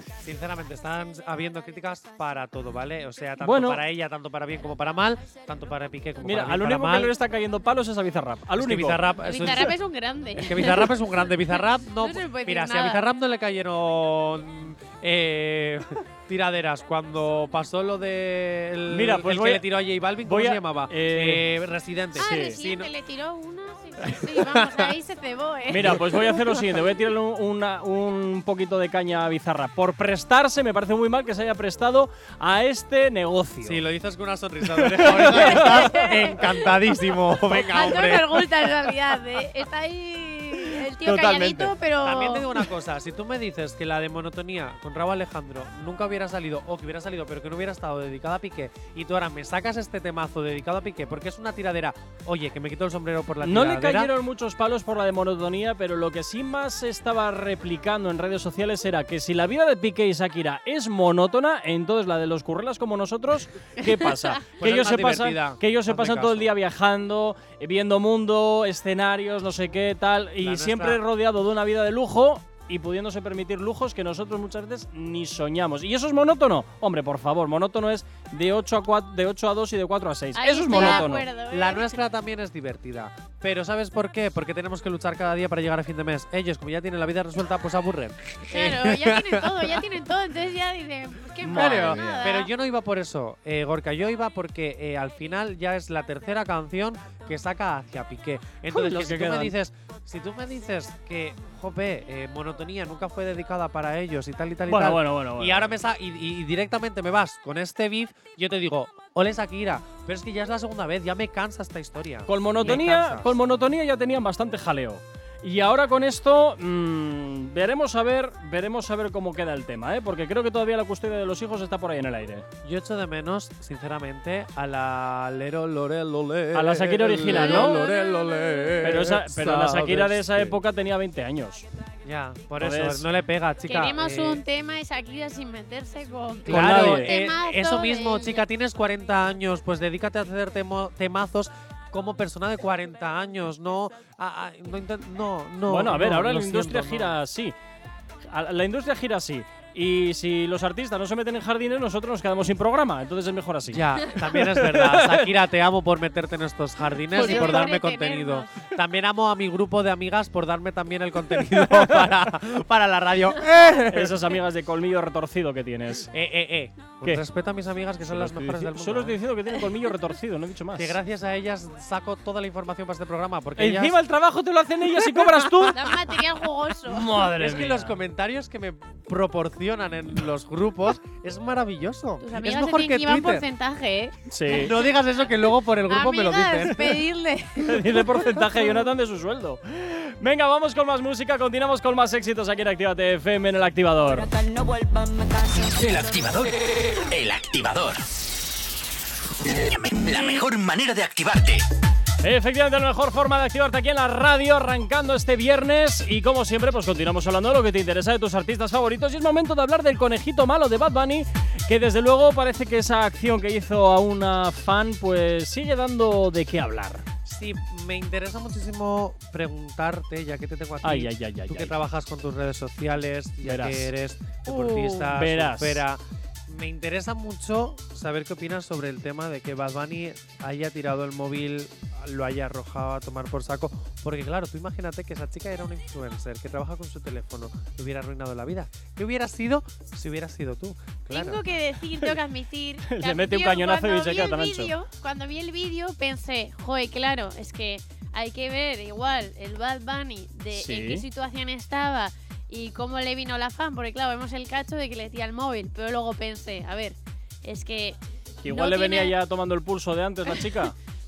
Sinceramente, están habiendo críticas para todo, ¿vale? O sea, tanto Bueno. para ella, tanto para bien como para mal, tanto para Piqué como Mira, para, bien, al para único que mal. no le está cayendo palos es a Bizarrap. Al Es que único. Bizarrap es un- Bizarrap es un grande. Es que Bizarrap es un grande. Bizarrap no. No se le puede decir mira, si a nada. Bizarrap no le cayeron eh, tiraderas cuando pasó lo de. el- Mira, pues el voy que a- le tiró a J Balvin, ¿cómo voy a- se llamaba? eh, Eh, Residente. Ah, Sí. recién Sí, no- que le tiró una. Sí, sí, sí, vamos, ahí se cebó, ¿eh? Mira, pues voy a hacer lo siguiente, voy a tirarle un, una- un poquito de caña a Bizarra. Por prestarse, me parece muy mal que se haya prestado a este negocio. Sí, lo dices con una sonrisa de oreja a oreja, estás encantadísimo. pues Venga, A todos hombre. nos gusta en realidad, ¿eh? Está ahí el tío Totalmente. calladito, pero. También te digo una cosa, si tú me dices que la de monotonía con Raúl Alejandro nunca hubiera salido, o que hubiera salido, pero que no hubiera estado dedicada a Piqué, y tú ahora me sacas este temazo dedicado a Piqué, porque es una tiradera, oye, que me quito el sombrero por la No le tiradera. cayeron muchos palos por la de monotonía, pero lo que sí más se estaba replicando en redes sociales era que si la vida de Piqué y Shakira es monótona, entonces la de los currelas como nosotros, ¿qué pasa? que, Pues es ellos más se pasan, divertida, que ellos se hazme pasan todo el caso. día viajando, eh, viendo mundo, escenarios, no sé qué, tal, y nuestra- siempre rodeado de una vida de lujo y pudiéndose permitir lujos que nosotros muchas veces ni soñamos. ¿Y eso es monótono? Hombre, por favor, monótono es de 8 a, cua- de 8 a 2 y de 4 a 6. Ahí eso es estoy de monótono. acuerdo, ¿eh? La nuestra también es divertida. Pero ¿sabes por qué? Porque tenemos que luchar cada día para llegar a fin de mes. Ellos, como ya tienen la vida resuelta, pues aburren. Claro, Eh. ya tienen todo, ya tienen todo, entonces ya dicen, pues qué mal, Claro, nada. pero yo no iba por eso, eh, Gorka. Yo iba porque eh, al final ya es la tercera canción que saca hacia Piqué. Entonces, los que si, que tú me quedan. dices, si tú me dices que, jope, eh, monotonía nunca fue dedicada para ellos y tal y tal y Bueno, tal. bueno, bueno, bueno. Y ahora me sa- y, y- y directamente me vas con este beef, yo te digo, ole Shakira, pero es que ya es la segunda vez, ya me cansa esta historia. Con Me monotonía, cansas. con monotonía ya tenían bastante jaleo. Y ahora con esto mm, veremos a ver, veremos a ver cómo queda el tema, ¿eh? Porque creo que todavía la custodia de los hijos está por ahí en el aire. Yo echo de menos, sinceramente, a la Lero Lorel Ole. A la Shakira original, ¿no? Lorel Ole. Pero, esa, pero la Shakira de Sabes esa que- época tenía 20 años. Ya, por Entonces- eso, no le pega, chica. Queremos eh, un tema de Shakira sin meterse con. Claro, nadie. eh, Temazo eso mismo, del- chica, tienes 40 años, pues dedícate a hacer temo- temazos como persona de 40 años, no. a- a- no, intent- no, no. bueno, a ver, no, ahora lo la industria siento, no. gira así. A- La industria gira así. Y si los artistas no se meten en jardines, nosotros nos quedamos sin programa. Entonces es mejor así. Ya, también es verdad. Shakira, te amo por meterte en estos jardines Por y eso por darme contenido. entretenernos. También amo a mi grupo de amigas por darme también el contenido para, para la radio. Eh, Esas amigas de colmillo retorcido que tienes. Eh, eh, eh. Con ¿Qué? respeto a mis amigas que son Solo las estoy mejores dici- del mundo. Solo estoy ¿eh? diciendo que tiene colmillo retorcido, no he dicho más. Que gracias a ellas saco toda la información para este programa. Porque ellas- Encima el trabajo te lo hacen ellas y cobras tú. Dan material jugoso. Madre es que mía. los comentarios que me proporcionan en los grupos es maravilloso. Tus es amigas se mejor tienen que que llevar Twitter. porcentaje, ¿eh? Sí. No digas eso que luego por el grupo me lo Amigas, dicen. pedirle. Dile porcentaje a Jonathan de su sueldo. Venga, vamos con más música, continuamos con más éxitos aquí en Actívate FM en el activador. No vuelvas, me canso. El activador. El activador. La mejor manera de activarte. Efectivamente, la mejor forma de activarte aquí en la radio, arrancando este viernes. Y como siempre, pues continuamos hablando de lo que te interesa de tus artistas favoritos. Y es momento de hablar del conejito malo de Bad Bunny, que desde luego parece que esa acción que hizo a una fan, pues sigue dando de qué hablar. Sí, me interesa muchísimo preguntarte, ya que te tengo aquí. Ay, ay, ay, ay, tú que ay. trabajas con tus redes sociales, ya Verás. que eres deportista, Uh, verás. surfera, Me interesa mucho saber qué opinas sobre el tema de que Bad Bunny haya tirado el móvil, lo haya arrojado a tomar por saco. Porque claro, tú imagínate que esa chica era una influencer que trabaja con su teléfono, le hubiera arruinado la vida. ¿Qué hubiera sido si hubiera sido tú? Claro. Tengo que decir, tengo que admitir. que Le al mete un tío, cañonazo y cuando se vi queda el tan ancho. vídeo- Cuando vi el vídeo pensé, joder, claro, es que hay que ver igual el Bad Bunny de Sí. en qué situación estaba y cómo le vino la fan, porque claro, vemos el cacho de que le tira el móvil, pero luego pensé, a ver, es que Que igual le No venía tiene- ya tomando el pulso de antes la chica.